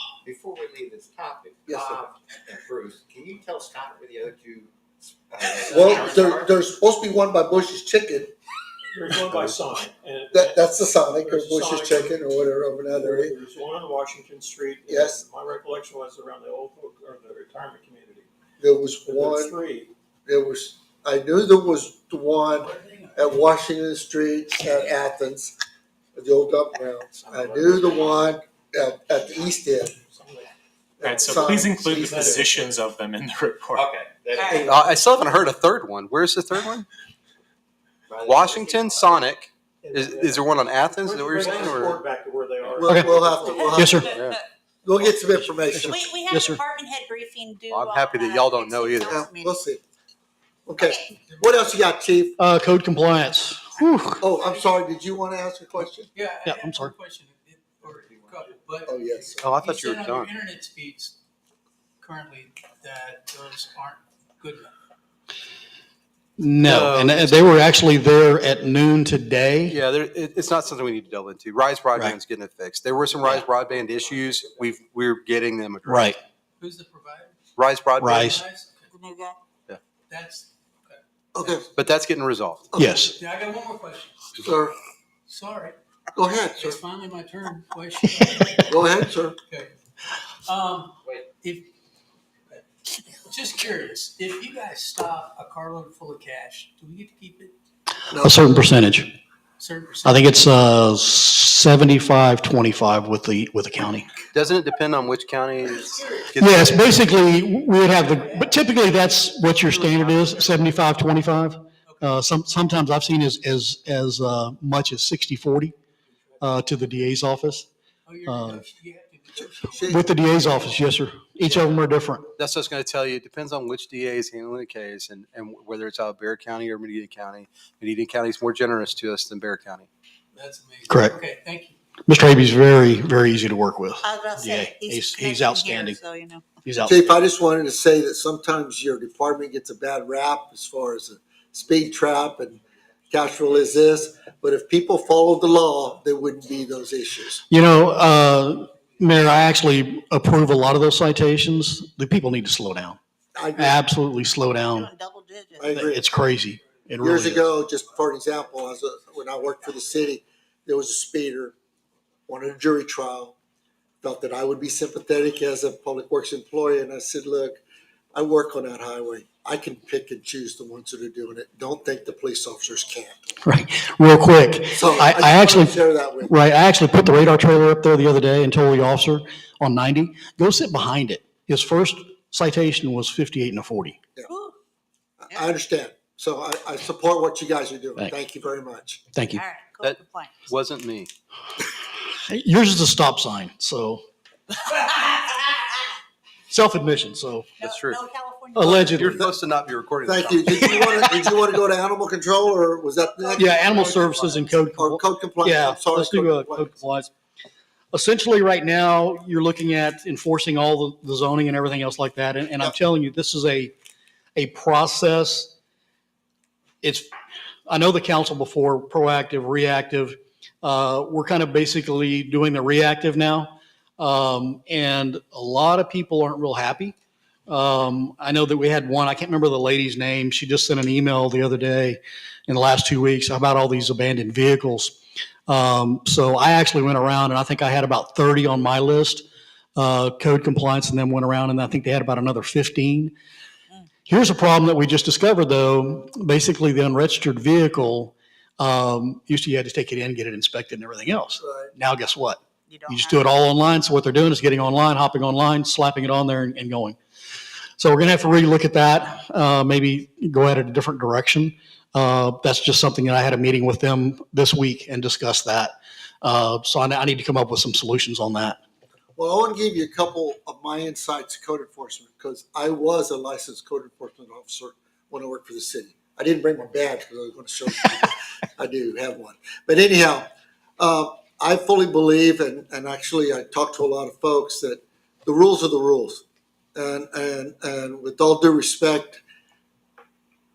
Before we leave this topic, Yes, sir. Bob and Bruce, can you tell Scott where the other two? uh, well, towers there, are? there's supposed to be one by Bush's Chicken, There's one by Sonic, and. it- that, that's the Sonic, or There's Bush's Sonic. Chicken, or whatever, over in that area. There's one on Washington Street. and Yes. My recollection was around the old, or the retirement community. There was But there are one, three. there was, I knew there was the one at Washington Street at Athens, at the old dump grounds. I knew the one at, at the east end. Some of the- Right, so Sonic. please include the Please. positions of them in the report. Okay. that- Hey. I I still haven't heard a third one. Where's the third one? Washington, Sonic. Is, is there one on Athens? Is that what you're Bring saying? the Or report back to where they are. We'll, we'll have to, we'll Yes, have, sir. Yeah. we'll get some information. We, we had a department head briefing due. Well, I'm on, happy that uh, y'all don't know either. next Yeah, council We'll meeting. see. Okay, what else you got, chief? Uh, code compliance. Whew. Oh, I'm sorry, did you want to ask a question? Yeah. I Yeah, have I'm sorry. one Question, It- or a couple, but. Oh, yes. oh, I thought you were said on done. your internet speeds currently that those aren't good enough. No, Oh. No. and uh, they were actually there at noon today. Yeah, there, it, it's not something we need to delve into. Rise broadband's getting it fixed. There were some Rise broadband issues. We've we're getting them addressed. Right. Who's the provider? Rise broadband. Rise. Nice, okay. The new guy. That's, Okay, But that's getting resolved. Yes. yeah, I got one more question. sir, Sorry, go ahead, sir, it's finally my turn. Question. go ahead, sir. Okay. Um, Wait. if, just curious, if you guys stop a carload full of cash, do we get to keep it? A certain percentage. Certain I think it's, uh, seventy-five, twenty-five with the, with the county. Doesn't it depend on which county? it's- gets- Yes, basically, we would have the, but typically that's what your standard is, seventy-five, twenty-five. Uh, some, sometimes I've seen as, as, as, uh, much as sixty, forty, uh, to the DA's office. Oh, you're Uh, negoti- you have to negotiate. She- With the DA's office, yes, sir. Each of them are different. That's what I was going to tell you. It depends on which DA is handling the case and, and whether it's out of Bear County or Medina County. Medina County is more generous to us than Bear County. That's amazing. Correct. Okay, thank you. Mr. Habey's very, very easy to work with. I was about to Yeah, say, he's- he's. he's connected here, outstanding. So, you know. He's out. Chief, I just wanted to say that sometimes your department gets a bad rap as far as a speed trap and cash rule is this, but if people followed the law, there wouldn't be those issues. You know, uh, Mayor, I actually approve a lot of those citations. The people need to slow down. I agree. Absolutely slow down. Doing double digits. I agree. It's crazy. It really Years is. ago, just for an example, I was, a- when I worked for the city, there was a speeder, wanted a jury trial, felt that I would be sympathetic as a public works employee, and I said, look, I work on that highway. I can pick and choose the ones that are doing it. Don't think the police officers can't. Right. Real quick. So I- I just wanted to actually- Share that with. you. Right. I actually put the radar trailer up there the other day and told the officer on 90, go sit behind it. His first citation was 58 and a 40. Whew. I understand. So I, I support what you guys are doing. Thanks. Thank you very much. Thank All you. right, cool That- complaint. Wasn't me. Yours is a stop sign. So self admission. So No- That's true. No California. You're allegedly. supposed to not be recording. this Thank you. Did you want to, did you want to go to animal control or was that? next? Yeah. Animal services and code. Or code compliance? Yeah, I'm sorry. let's do uh, compliance. code compliance. Essentially, right now, you're looking at enforcing all the- the zoning and everything else like that, and, and I'm telling you, this is a, a process. It's, I know the council before, proactive, reactive, uh, we're kind of basically doing the reactive now. Um, and a lot of people aren't real happy. Um, I know that we had one, I can't remember the lady's name, she just sent an email the other day in the last two weeks about all these abandoned vehicles. Um, so I actually went around and I think I had about 30 on my list, uh, code compliance, and then went around and I think they had about another 15. Here's a problem that we just discovered though. Basically, the unregistered vehicle, um, used to you had to take it in, get it inspected and everything else. Right. Now, guess what? don't You just have- do it all online. So what they're doing is getting online, hopping online, slapping it on there and, and going. So we're going to have to relook at that, uh, maybe go at it a different direction. Uh, that's just something that I had a meeting with them this week and discussed that. Uh, so I, I need to come up with some solutions on that. Well, I want to give you a couple of my insights to code enforcement because I was a licensed code enforcement officer when I worked for the city. I didn't bring my badge because I was going to show you. I do have one. But anyhow, uh, I fully believe, and, and actually I talked to a lot of folks, that the rules are the rules. And, and, and with all due respect,